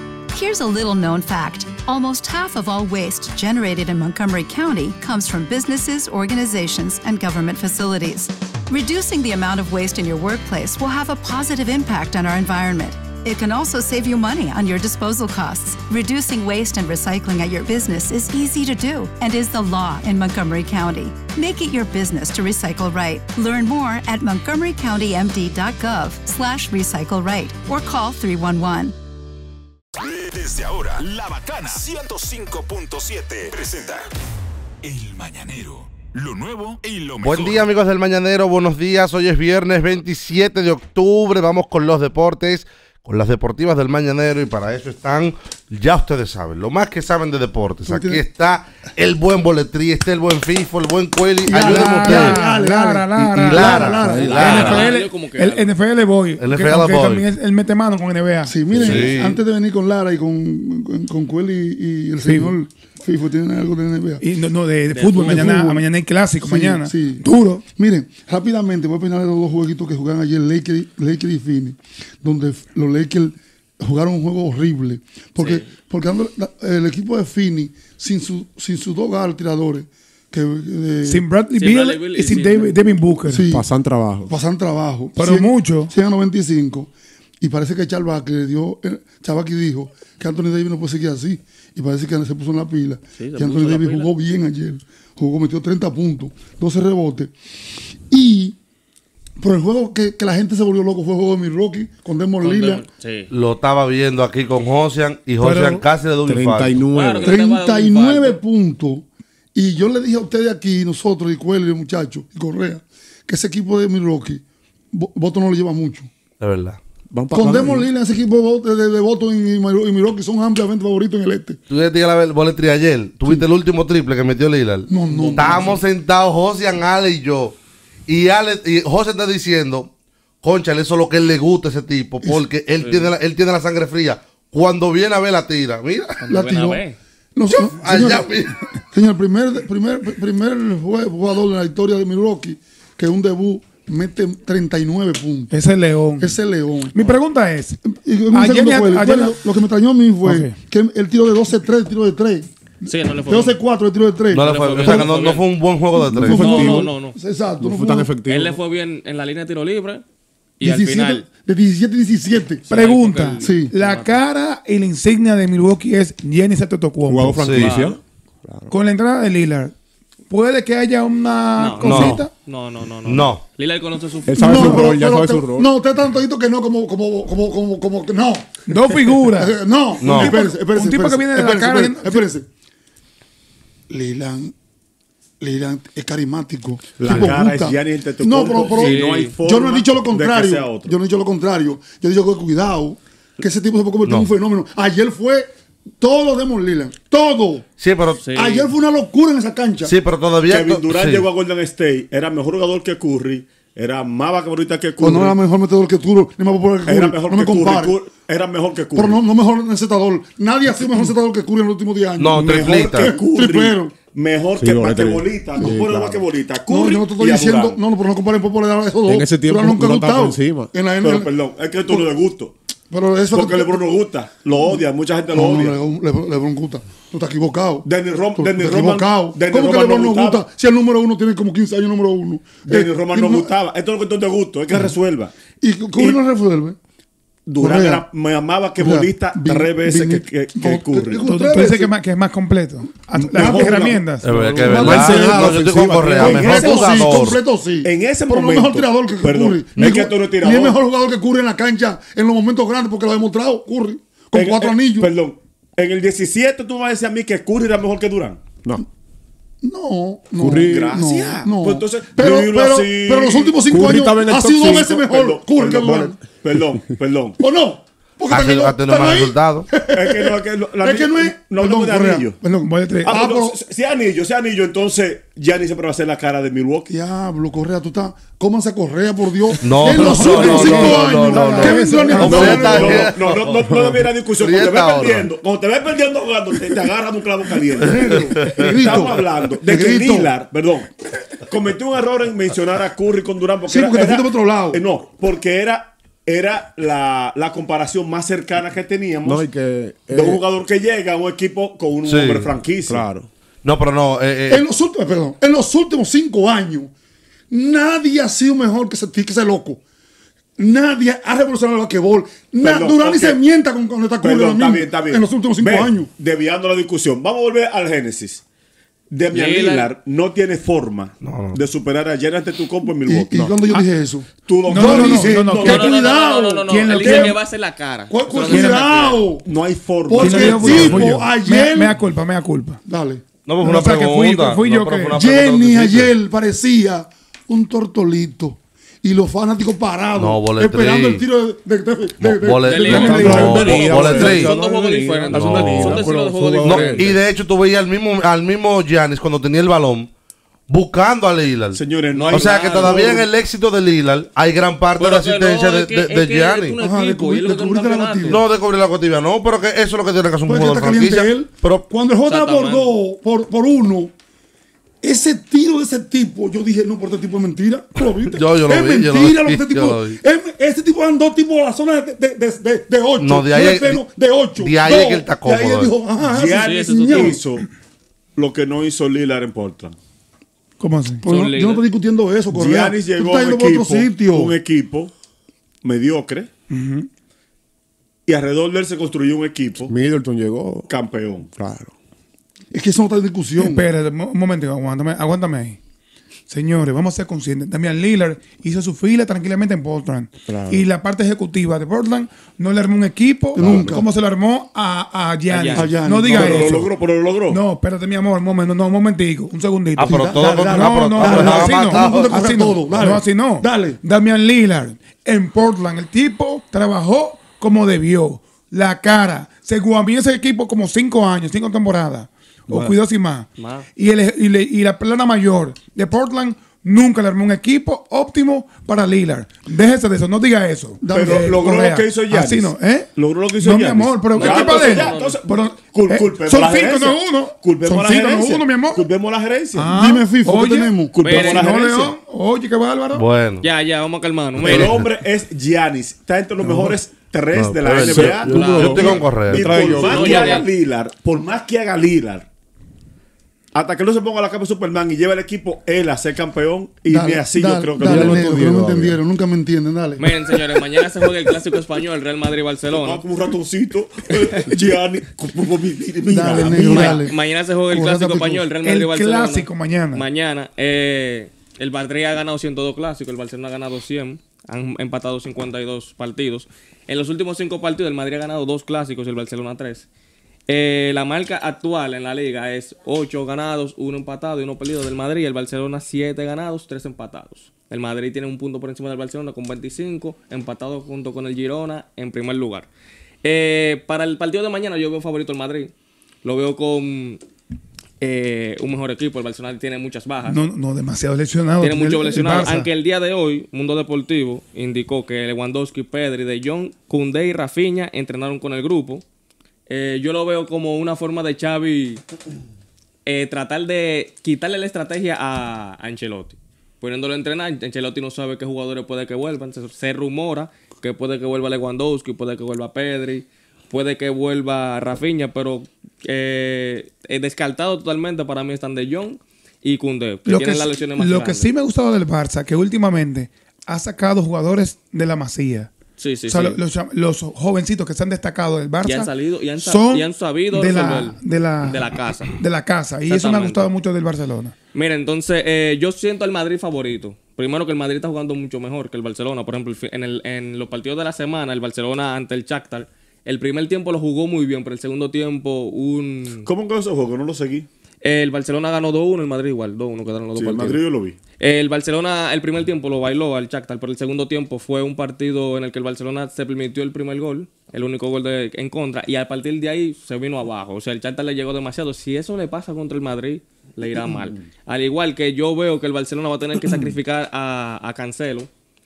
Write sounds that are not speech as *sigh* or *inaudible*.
Here's a little known fact almost half of all waste generated in Montgomery County comes from businesses, organizations, and government facilities. Reducing the amount of waste in your workplace will have a positive impact on our environment. It can also save you money on your disposal costs. Reducing waste and recycling at your business is easy to do and is the law in Montgomery County. Make it your business to recycle right. Learn more at montgomerycountymd.gov slash recycle right or call 311. Desde ahora, La Bacana 105.7 presenta El Mañanero. Lo nuevo y lo mejor. Buen día amigos del Mañanero, buenos días. Hoy es viernes 27 de octubre, vamos con los deportes, con las deportivas del Mañanero y para eso están, ya ustedes saben, lo más que saben de deportes. Aquí está el buen boletrí, está el buen FIFO, el buen Cueli, ayúdenme ustedes. Lara, Lara, Y- y Lara, Ah, Lara, Lara, Lara, y Ah, Lara. Lara. El NFL, el NFL Boy. El que- NFL que Boy. también es- Él mete mano con NBA. Sí, miren, Sí. antes de venir con Lara y con, con, con Cueli y, y el señor FIFO, ¿tienen algo de NBA? Y no, no, de, de fútbol, mañana, fútbol. mañana hay clásico, Sí, mañana. sí. Duro. Miren, rápidamente voy a opinar de los dos jueguitos que jugaron ayer Lakers Lakers y Phoenix, donde f- los Lakers jugaron un juego horrible. Porque, porque ando- la- el equipo de Phoenix, sin, su, sin sus dos al tiradores, que eh, Sin Sin Bradley Bradley Beal Beal y y sin sin- David- Devin Booker. sí, Pasan trabajo. pasan trabajo. Pero mucho. 100 a 95. Y parece que Charles Barkley le dio, eh, Chabaki dijo que Anthony Davis no puede seguir así. Y parece que se puso en la pila. Sí, se y Anthony puso en la Davis pila. jugó bien ayer. Jugó, metió 30 puntos, 12 rebotes. Y por el juego que, que la gente se volvió loco fue el juego de mi Rocky con Demon Lila. Sí. Lo estaba viendo aquí con Josian y Josian casi le dio un infarto. 39. Claro que- 39 puntos. Y yo le dije a ustedes aquí, nosotros, y Cuello, y muchachos, y Correa, que ese equipo de mi Rocky, vo- voto no lo lleva mucho. De verdad. Van pa- Con van- Demon Lillard, ese equipo de voto- de, de voto y, y Milwaukee son ampliamente favoritos en el este. Tú ya te la el boletrí ayer. Tuviste el último triple que metió Lillard. No, no, no, Estábamos sentados, Josian, Ale y yo. Y Ale, y José está diciendo, conchale, eso es lo que él le gusta a ese tipo, porque él, tiene, la, él tiene la sangre fría. Cuando viene a ver la tira, mira. La buena tiró. vez. No, no, Allá señor, mismo. señor, primer, primer, primer jue- jugador de la historia de Milwaukee que un debut mete 39 puntos. Ese es León. Ese León. Mi pregunta es: Y- y- un Ayer- segundo, Joel. ayer- Joel, lo que me extrañó a mí fue Ok. que el tiro de 12-3, el tiro de 3. Sí, no le De fue. bien. 12-4, el tiro de 3. No, le fue, o sea, que no, no fue un buen juego de tres. No, efectivo. no, no, Exacto. No fue tan efectivo. Él le fue bien en la línea de tiro libre. Y 17 al final. De 17 y 17. pregunta. porque el- Sí. La cara y la insignia de Milwaukee es Jenny Satotocompo. Jugador franquicia. Con la entrada de Lillard, ¿puede que haya una No. Ah, cosita? No, no, no. No. No. Lillard conoce su. Él sabe su rol, ya pero sabe te- su rol. No, usted tan todito que no, como, como, como, como, como que no. Dos figuras. Eh, *laughs* No, No. Espérese, espérese, Un tipo que espérese, viene de la espérese, cara, espérese, viene- Espérese. Lilan. Lilan es carismático. La tipo cara gusta. es Giannis Antetokounmpo, No, pero, pero y no hay yo no he forma dicho lo de que contrario. sea otro. Yo no he dicho lo contrario. Yo he dicho que cuidado, que ese tipo se puede convertir en No. un fenómeno. Ayer fue todo de Mon Lilan. Todo. Sí, pero, Sí. Ayer fue una locura en esa cancha. sí, pero todavía. Kevin Durant sí. llegó a Golden State, era mejor jugador que Curry, era más vacabrita que O Curry. Pues no era mejor metedor que tú, ni más popular que Curry. era mejor no me que Curry, compare. Curry, Era mejor que Curry. Pero no, no mejor encetador. Nadie ha sido mejor encetador que Curry en los últimos 10 años. No, mejor tripleta. que Curry. Triplero. Mejor Sí, que doble, triple. basquetbolista. Sí, Tú pones claro. basquetbolista. No, Curry yo no te estoy y a diciendo. Durant. No, no, pero no comparen popularidad a esos dos. En ese tiempo Durant nunca no ha estaba gustado. por encima. En la en Pero la- perdón, es que tú no le gusto. Pero eso Porque LeBron no gusta. Lo odia, mucha gente lo No, no, odia. Lebron- Lebron Lebron gusta. Tú estás equivocado. Dennis Rom- Tú- tú Dennis estás Rodman- equivocado. Dennis ¿Cómo que Rodman no LeBron no gustaba. gusta? Si el número uno tiene como 15 años, número uno. Dennis Eh, Roman y no gustaba. Esto es lo que yo te gusto, es que resuelva. ¿Y Curry no resuelve? Durant Correa. era, me amaba que Correa. bolista Vin- tres veces Vin- que, que, que No, Curry. te- Tú, tú Tres dices veces. que, es más- que es más completo. Las Mejor herramientas. Es verdad, que es No, verdad. Ah, Marcelo, No, yo estoy con ofensiva, Correa. completo Mejor sí, jugador. completo sí. En ese Pero no momento. mejor tirador que Perdón, Curry. no es que tú no eres Ni es tirador. mejor jugador que Curry en la cancha en los momentos grandes porque lo ha demostrado Curry. Con En- cuatro en- anillos. Perdón. En el 17 tú me vas a decir a mí que Curry era mejor que Durán. No. No, no. Curry, no, gracias. No. Pues entonces, pero, dilo pero, así. pero los últimos cinco Curry estaba años en el ha top sido dos cinco, veces mejor Perdón, Curry que *laughs* perdón, Durant. Perdón, perdón. ¿O no? Porque Ha tenido, ha tenido están más ahí. resultados. Es que no, es que no, la- *laughs* Es que no es- No Perdón, hablamos de Correa. anillo. Perdón, voy a traer- Ah, Ah, pero pero- si si anillo, si anillo, entonces Gianni siempre va a ser la cara de Milwaukee. Diablo, Correa, tú estás. Cómanse a Correa, por Dios. No, en no, los no, últimos no, cinco no, años. no, no, no. Kevin Durant No, está No, no, Hombre, no, hablando. está- no, no, no, no debiera discusión. Cuando Rieta te ves ahora. perdiendo, cuando te ves perdiendo jugando, te, te agarras de un clavo caliente. Negrito. Estamos hablando de que Negrito. Lillard, perdón, cometió un error en mencionar a Curry con Durán. Sí, porque te fuiste para otro lado. eh, no, porque era, era la, la comparación más cercana que teníamos No, y que, de un eh, jugador que llega a un equipo con un Sí, hombre franquicia. Claro. No, pero no. eh, eh, En los últimos, perdón, en los últimos cinco años, nadie ha sido mejor que ese, que ese loco. Nadie ha revolucionado el basquetbol. Na- Perdón, Durán ni ok. se mienta con, con esta Perdón, curva está bien, está bien. en los últimos cinco Ve, años. Desviando la discusión. Vamos a volver al Génesis. Damian Lillard. Lillard, no tiene forma de superar a Gerard tu compo en Milwaukee. Y, y No. Ah, cuando yo dije eso, Tú lo No, tú no, no, dices, no, no, tú- que- No, no, no, no, no, no, no. ¿Quién Él lo dice quiere? que va a ser la cara. cu- Nosotros no tenemos cuidado. no hay forma. Porque Porque el tipo ayer- Me da culpa, me da culpa. Dale. no, pues no, una o sea, que fui- pregunta. fui no, yo pero que- fue una pregunta que Jenny tú hiciste. ayer parecía un tortolito. Y los fanáticos parados. No, boletrí. esperando el tiro de. de, de- de- Bo- bole- de- que- de- Del- de- de- de- no, no, de- bo- boletrín. Son dos juegos diferentes. Son Ah, No. dos son dos estilos de juego No, diferentes. y de hecho tú veías al mismo, al mismo Giannis cuando tenía el balón buscando a Lillard. Señores, no hay o sea que nada. todavía en el éxito de Lillard hay gran parte de la Pero que asistencia no, de, es que- de, es de que Giannis. es un Ajá, equipo y él es un descubriste la campeonato. motividad. No de cubrir la cotilla, no, pero que eso es lo que tiene que hacer un Porque jugador está franquicia. caliente él. Pero cuando el J por Exactamente. dos, por, por uno, ese tiro de ese tipo, yo dije, no, pero este tipo es mentira. ¿Tú lo viste? Yo- yo lo es vi, yo lo mentira vi, que este yo tipo. lo vi. es- Este tipo dan dos tipos a la zona de, de, de, de, de ocho. No, de ahí Yo es- espero de ocho. de ahí dos. es que él está De ahí él cómodo. eh. dijo, ajá, Giannis sí, eso sí, es señor. hizo lo que no hizo Lillard en Portland. ¿Cómo así? Pues no- Son yo no estoy discutiendo eso, Correa. Giannis Tú llegó estás a un yendo para equipo, otro sitio. un equipo mediocre y alrededor de él se construyó un equipo Middleton llegó. campeón. Claro. Es que eso no está en discusión. Espérate, mo- un momento, aguántame, aguántame ahí. Señores, vamos a ser conscientes. También Lillard hizo su fila tranquilamente en Portland. Claro. Y la parte ejecutiva de Portland no le armó un equipo Nunca. como se lo armó a, a Giannis. A Giannis. No diga Pero eso. lo logró, pero lo logró. No, espérate, mi amor, un momento, no, un momentico, un segundito. Ah, pero Da- todo da- con- da- ah, no, pero- no, ah, pero no, nada así más está- no, así no, todo, dale. no, así no. Dale. Damian Lillard en Portland, el tipo trabajó como debió, la cara, se guamió en ese equipo como cinco años, cinco temporadas, o cuidado si más. Más. Y, el- y le- y la plana mayor de Portland nunca le armó un equipo óptimo para Lillard. Déjese de eso, no diga eso. Pero Eh, logró Correa, lo que hizo Giannis. Así no, ¿eh? Logró lo que hizo No, Giannis. mi amor, pero Ya, ¿qué tipo entonces de ya, entonces, Pero, cul- eh, culpemos Son a la cinco, no gerencia. uno. Culpemos a Son la cinco, no gerencia. uno, mi amor. Culpemos a la gerencia. Ah, Dime, FIFA, ¿qué oye, tenemos? Culpemos pero a la No, gerencia. León. Oye, qué bárbaro. bueno. Ya, ya, vamos a calmarnos. El Mira, hombre es Giannis. Está entre los mejores tres No, de la pero- NBA. yo- yo estoy con Correa. Y Trae yo. por más No, que ya, ya. haga Lillard, por más que haga Lillard, hasta que no se ponga la capa de Superman y lleve el equipo él a ser campeón, y ni así yo dale, creo que dale, lo no negro, que no entendieron, me todavía. entendieron, nunca me entienden, dale. miren, señores, mañana se juega el clásico español, Real Ah, Madrid-Barcelona. como un ratoncito. eh, *laughs* Gianni. como- mira, Dale, mira. negro, Ma- dale. Mañana se juega el Correa, clásico date tú. español, Real El Madrid-Barcelona. clásico mañana. Mañana. eh, el Madrid ha ganado 102 clásicos, el Barcelona ha ganado 100. Han empatado 52 partidos. En los últimos 5 partidos, el Madrid ha ganado 2 clásicos y el Barcelona 3. la marca actual en la liga es 8 ganados, 1 empatado y 1 perdido del Madrid. El Barcelona 7 ganados, 3 empatados. El Madrid tiene un punto por encima del Barcelona con 25, empatado junto con el Girona en primer lugar. Eh, para el partido de mañana yo veo favorito el Madrid. Lo veo con eh, un mejor equipo. El Barcelona tiene muchas bajas. No, no, demasiado lesionado. tiene muchos El- el lesionados. Barça. Aunque el día de hoy, Mundo Deportivo indicó que Lewandowski, Pedri, De Jong, Koundé y Rafinha entrenaron con el grupo. Eh, yo lo veo como una forma de Xavi eh, tratar de quitarle la estrategia a a Ancelotti. Poniéndolo a entrenar, Ancelotti no sabe qué jugadores puede que vuelvan. Se, se rumora que puede que vuelva Lewandowski, puede que vuelva Pedri, puede que vuelva Rafinha, pero eh, eh, descartado totalmente para mí están De Jong y Koundé, que lo que, tienen las sí- lesiones más lo que grandes. sí me ha gustado del Barça, que últimamente ha sacado jugadores de la masía. Sí, sí, o sea, sí. lo- Los, cham- los jovencitos que se han destacado del Barça Y han salido- y han sa- son y han sabido de la, resolver. de, la, De la casa. de la casa. Y eso me ha Exactamente. gustado mucho del Barcelona. Mira, entonces eh, yo siento al Madrid favorito. Primero que el Madrid está jugando mucho mejor que el Barcelona. Por ejemplo, el fi- en, el- en los partidos de la semana, el Barcelona ante el Shakhtar, el primer tiempo lo jugó muy bien, pero el segundo tiempo un... ¿Cómo que esos juegos? No lo seguí. El Barcelona ganó 2-1, el Madrid igual, 2-1 quedaron los Sí, dos partidos. el Madrid yo lo vi. El Barcelona, el primer tiempo lo bailó al Shakhtar, pero el segundo tiempo fue un partido en el que el Barcelona se permitió el primer gol, el único gol de- en contra, y a partir de ahí se vino abajo. O sea, el Shakhtar le llegó demasiado. Si eso le pasa contra el Madrid, le irá mal. Al igual que yo veo que el Barcelona va a tener que sacrificar a, a Cancelo